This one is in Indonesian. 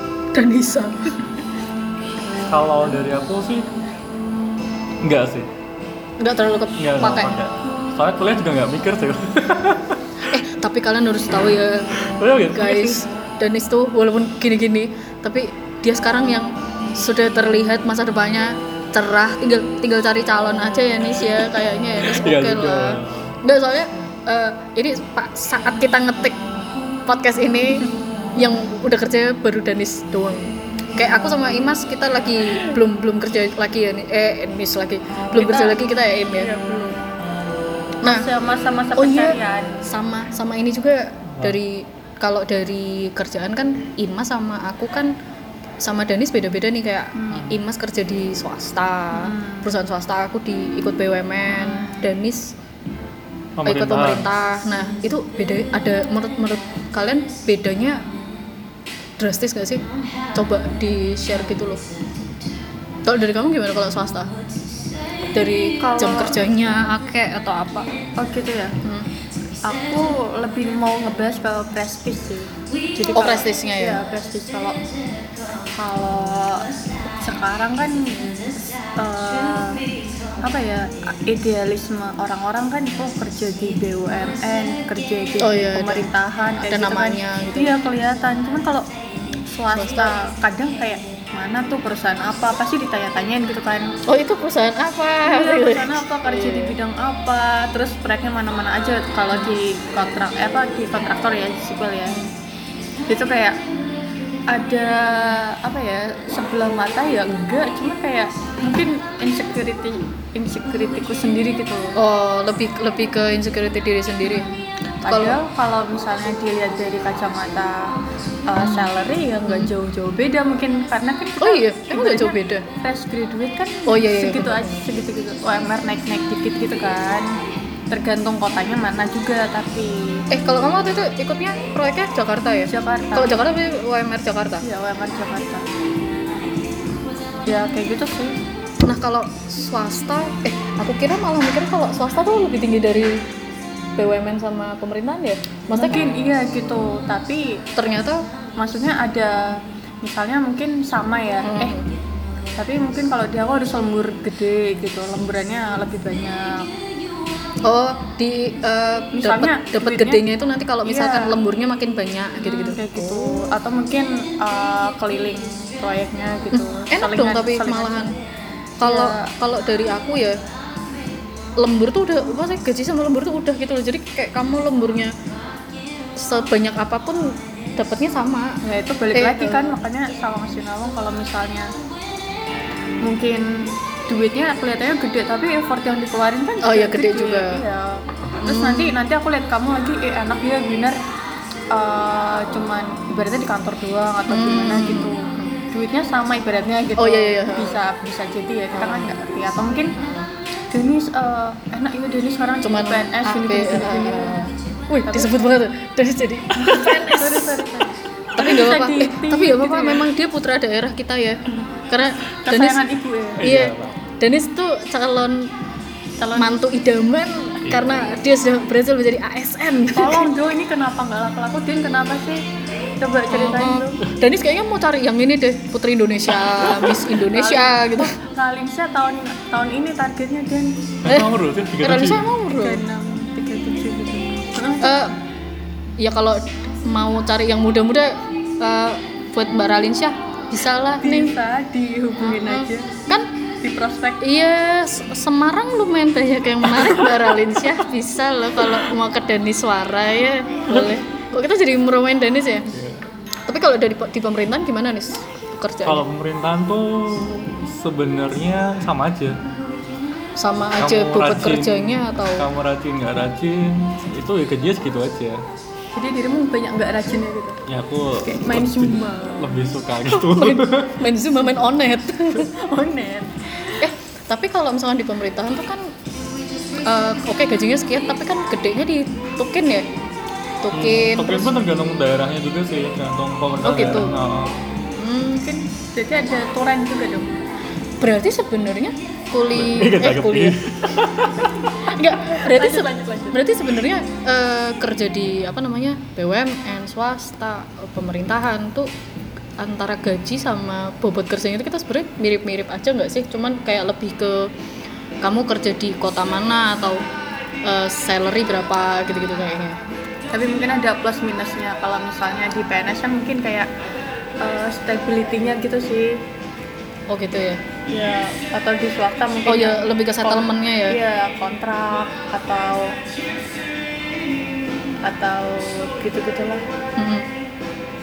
Danisa Kalau dari aku sih enggak sih. nggak terlalu Enggak enggak kepake pakai. Soalnya kuliah juga enggak mikir sih. eh tapi kalian harus tahu ya Kuliah gitu. guys Danis tuh walaupun gini-gini tapi dia sekarang yang sudah terlihat masa depannya cerah tinggal tinggal cari calon aja ya Nis ya kayaknya ya Nis oke Iya, gitu. lah nggak soalnya eh, ini Pak, saat kita ngetik podcast ini yang udah kerja baru Danis doang. Kayak aku sama Imas kita lagi belum belum kerja lagi ya nih. Eh, Imas lagi. Belum Kita- kerja lagi kita ya Im ya. Ya, belum. Nah, Sama-sama oh iya. pencarian. Sama sama ini juga dari kalau dari kerjaan kan Imas sama aku kan sama Danis beda-beda nih kayak Imas kerja di swasta, Hmm. perusahaan swasta, aku di ikut BUMN, Danis ikut Pemerintah. pemerintah. Nah, itu beda ada menurut menurut kalian bedanya drastis gak sih? Coba di share gitu loh. Kalau dari kamu gimana kalau swasta? Dari Kalau- jam kerjanya akeh atau apa? Oh gitu ya. Hmm. Aku lebih mau ngebahas ke prestis sih. Jadi Oh, kalau- prestisnya ya? Iya, prestis kalau kalau sekarang kan eh, apa ya idealisme orang-orang kan oh kerja di BUMN, kerja di Oh, iya, ada- pemerintahan kayak ada gitu kan. namanya gitu. Iya, kelihatan. Cuman kalau Swasta. swasta kadang kayak mana tuh perusahaan apa pasti ditanya-tanyain gitu kan Oh, itu perusahaan apa? gitu? Iya, sana apa kerja di bidang apa terus proyeknya mana-mana aja kalau di kontrak eh, apa di kontraktor ya di sipil ya itu kayak ada apa ya sebelah mata ya enggak cuma kayak mungkin insecurity insecurityku sendiri gitu loh Oh, lebih lebih ke insecurity diri sendiri. Padahal kalau misalnya dilihat dari kacamata uh, salary ya nggak jauh-jauh beda mungkin karena kan kita Oh iya, emang nggak jauh beda? ibaratnya Fresh graduate kan Oh iya, iya, segitu betul. aja segitu gitu UMR naik-naik dikit gitu kan. Tergantung kotanya mana juga tapi Eh, kalau kamu waktu itu ikutnya proyeknya Jakarta ya? Jakarta. Kalau Jakarta berarti UMR Jakarta. ya UMR Jakarta. Ya kayak gitu sih. Nah kalau swasta, eh aku kira malah mikir kalau swasta tuh lebih tinggi dari BUMN sama pemerintahan ya. Maksudnya Mungkin kayak iya gitu tapi ternyata maksudnya ada misalnya mungkin sama ya Hmm. eh tapi mungkin kalau di aku harus lembur gede gitu lemburannya lebih banyak oh di eh, Misalnya, dapat dapat duitnya- gedenya itu nanti kalau misalkan Iya. lemburnya makin banyak gitu-gitu. kayak gitu atau mungkin uh, keliling proyeknya gitu Hmm. Enak Saling dong ngasih- tapi saling malahan. ngasih. Kalau Iya. kalau dari aku ya lembur tuh udah maksudnya gaji sama lembur tuh udah gitu loh. Jadi kayak kamu lemburnya sebanyak apapun dapatnya sama. ya itu balik Eh, lagi eh. kan makanya sama Mas Yunawang kalau misalnya mungkin duitnya kelihatannya gede tapi effort yang dikeluarin kan Oh, juga iya, gede juga. Hmm. Iya. terus nanti nanti aku lihat kamu lagi eh, enak ya bener eh, cuman ibaratnya di kantor doang atau gimana gitu duitnya sama ibaratnya gitu Hmm. Oh, iya, iya, iya. bisa bisa jadi ya kita kan nggak ngerti atau mungkin Denis eh, enak ya Denis sekarang jadi Cuman PNS AP, gini gini gini, gini. eh, Wih, disebut banget dari jadi Sorry, sorry, sorry. tapi Bisa gak apa-apa di- Eh, tapi gak gitu apa-apa ya. memang dia putra daerah kita ya karena Danis kesayangan ibu ya iya Iya, Pak. Danis tuh calon Calon- mantu idaman Iya. karena dia sudah berhasil menjadi ASN Tolong Jo, ini kenapa nggak laku-laku? Din, kenapa sih? Coba ceritain Oh, Jo. Danis kayaknya mau cari yang ini deh putri Indonesia Miss Indonesia gitu Paling saya Nah, tahun tahun ini targetnya Din Eh, kamu rutin tiga tujuh. Indonesia mau bro 36, 37 gitu. Eh, ya kalau mau cari yang muda-muda eh, buat Mbak Ralinsyah bisa lah nih Bisa dihubungin aja kan di prospek. Iya, Se- Semarang lumayan banyak yang menarik Mbak Ralinsyah bisa loh kalau mau ke Danis Suara ya boleh. Kok kita jadi meromain Danis ya? Iya. Tapi kalau dari di pemerintahan gimana nih kerjaan? Kalau pemerintahan tuh sebenarnya sama aja. Sama aja bobot rajin- kerjanya atau kamu rajin nggak rajin itu ya kerja segitu aja. Jadi dirimu banyak nggak rajinnya gitu. Ya aku Kayak main zumba. lebih suka gitu. main, main Zoom main onet? Onet. eh, tapi kalau misalnya di pemerintahan tuh kan eh, oke gajinya sekian tapi kan gedenya di tukin ya. Tukin. Tapi terus- pun tergantung daerahnya juga sih, tergantung pemerintah Oh, gitu. daerah. Nah, Hmm, Mungkin jadi ada turan juga dong. berarti sebenarnya kuli Ini eh kecakep kuliah nih. Enggak, berarti Lanjut, se- lanjut, lanjut. berarti sebenarnya eh, kerja di apa namanya BUMN swasta eh, pemerintahan tuh antara gaji sama bobot kerjanya itu kita sebenarnya mirip-mirip aja nggak sih? Cuman kayak lebih ke kamu kerja di kota mana atau eh, salary berapa gitu-gitu kayaknya. Tapi mungkin ada plus minusnya kalau misalnya di PNS kan mungkin kayak eh, stability-nya gitu sih. Oh gitu ya. Iya, atau di swasta mungkin Iya. Oh ya lebih ke kon- settlementnya ya. Iya, kontrak atau atau gitu-gitu lah Mm.